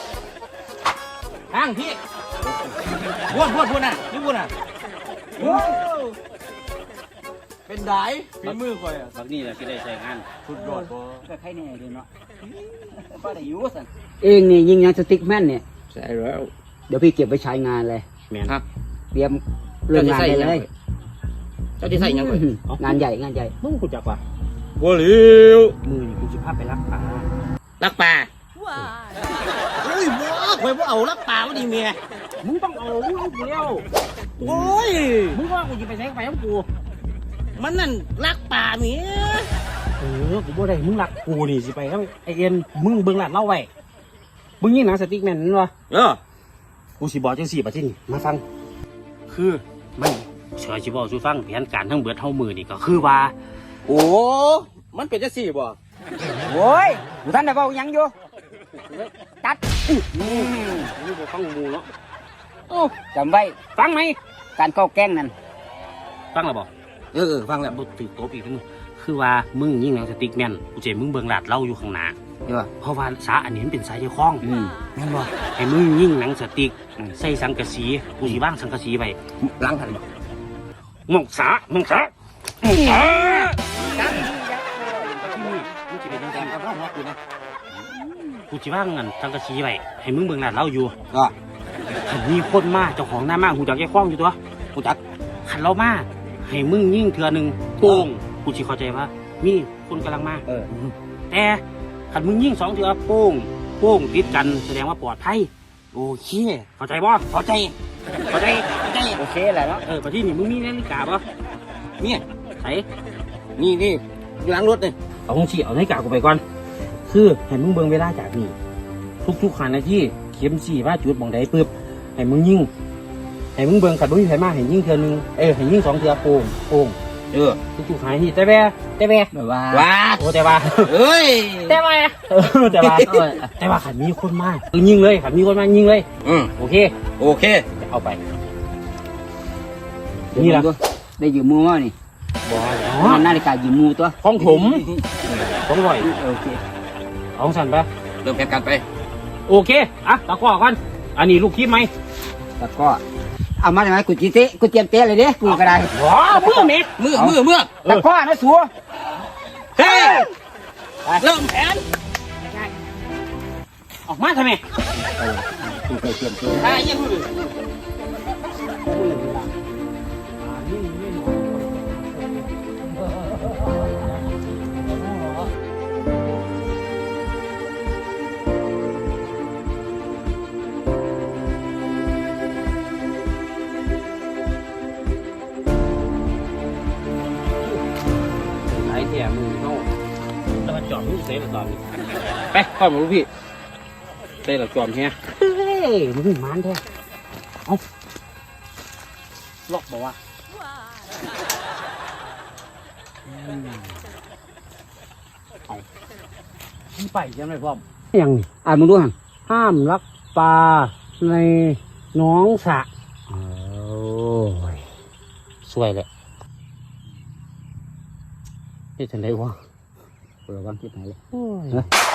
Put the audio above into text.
ทางพี่พูดพูดพูดน่ะนี่พูดน่ะ เป็นไดฝีมือคอยอะบักนี่แหละที่ได้ใช้งานสุดยอดบ่ก็ใครแน่เลยเนาะบ่ได้อยู่สั่นเองนี่ยิงยังสติ๊กแม่นเนี่ยใช่แล้วเดี๋ยวพี่เก็บไปใช้งานเลยแม่นครับเตรียมเรื่องงานได้เลยเจ้าที่ใส่ยังไงงานใหญ่งานใหญ่มึงกูจักว่าบัวหลิวมือนี่กูสิพาไปรักปลารักป่าเฮ้ยบ่คอยบ่เอารักป่าว่าดีเมียมึงต้องเอามึงเอากูแล้วโอ้ยมึงว่ากูจะไปใช้ไปของกู มันนั่นรักป่าเมียเออกูบ่ได้มึงรักกูนี่สิไปทั้งไอเอ็นมึงเบิ่งหลาดเล่าไว้มึงยิงหนังสติ๊กแมนนั่นวะเออกูสิบอกจังสี่ประเทศนี่มาฟัง คือมันเฉยสิบอกสู่ฟังแผนการทั้งเบิดเท่ามือนี่ก็คือว่า โอ้มันเป็นจังซี่บ่โอ้ยอยู่ท่านได้เว้าหยังอยู่ตัดนี่บ่ฟังหมูเนาะโอ้จำไว้ฟังไหมการเข้าแกล้งนั่นฟังแล้วบอก เออเออฟังแล้วบ่ถือโต๊ะอีกนึงคือว่ามึงยิงหนังสติ๊กแมนกูจะให้มึงเบิ่งหลาดเล่าอยู่ข้างหน้าเดี๋ยวเพราะว่าสาอันนี้มันเป็นสายเจ้าคล้องอืมแม่นบ่ให้มึงยิงหนังสติ๊กใส่สังกะสีกูสิวางสังกะสีไว้ล้างทันบ่หมองสาหมองสาหมองสามึงสิไปจังซี่พ่อหัวกูนะกูสิว่างเงินสังกะสีไว้ให้มึงเบิ่งหลาดเล่าอยู่ก็ขันมีคนมาเจ้าของหน้ามาหูจักแย่คล้องอยู่ตัวกูจักขันเรามา ให้มึงยิ่งเถื่อหนึ่งโป่งกูสิเข้าใจว่ามีคนกำลังมาเออ แต่ขันมึงยิ่งสองเถื่อโป่งโป่งติดกันแสดงว่าปลอดภัยโอเคเข้าใจบ่เข้าใจเข้าใจเข้าใจโอเคแหละเนาะเออประที่นี่มึงมีนาฬิกาปะเนี่ยใส่นี่นี่อยู่หล้างรถนี่เอาของฉีเอานาฬิกากูไปก่อน คือให้มึงเบิ่งเวลาจากนี่ทุกๆขานาทีเข็มสี่ว่าจุดมองใดปึ๊บให้มึงยิ่ง ให้มึงเบิ่งขันมึงมีไผมาให้ยิ่งเถื่อหนึ่งเอ้ยให้ยิ่งสองเถื่อโป่งโป่งเออทุกๆขานาทีแต่แว่แต่แว่แบบว่าว้าโอ้แต่ว่าเอ้ยแต่ว่าเออแต่ว่าแต่ว่าขันมีคนมาคือยิงเลยขันมีคนมายิงเลยอืมโอเค โอเคจะเอาไปนี่ล่ะได้ยืมมือมานี่บอมันนาฬิกายืมมือตัวของผมของร่อยโอเคของสันไปเริ่มแข่งกันไป โอเคอะตะกร้อกันอันนี้ลูกคิดไหมแล้วก็ เอามาได้ไหมกูจีเตะกูเตรียมเตะเลยเด้กูก็ได้ว้าวเมื่อเมฆมือมือมือตะข้อนะสัวเฮ้ยเริ่มแผนออกมาทำไมกูเคยเตรียมเตะอะยังมื ไปข้อมาลูกพี่เสียละจอมเฮียเฮ้ยมึงมันแท้เอาล็อกบอกว่าที่ไปยังไงพ่อมยังนี่อ่านมึงดูหันห้ามลักปลาในหน้องสระโอ้ยสวยเลยนี่ทันได้วะเปิดวางที่ไหนเลยโอ้ย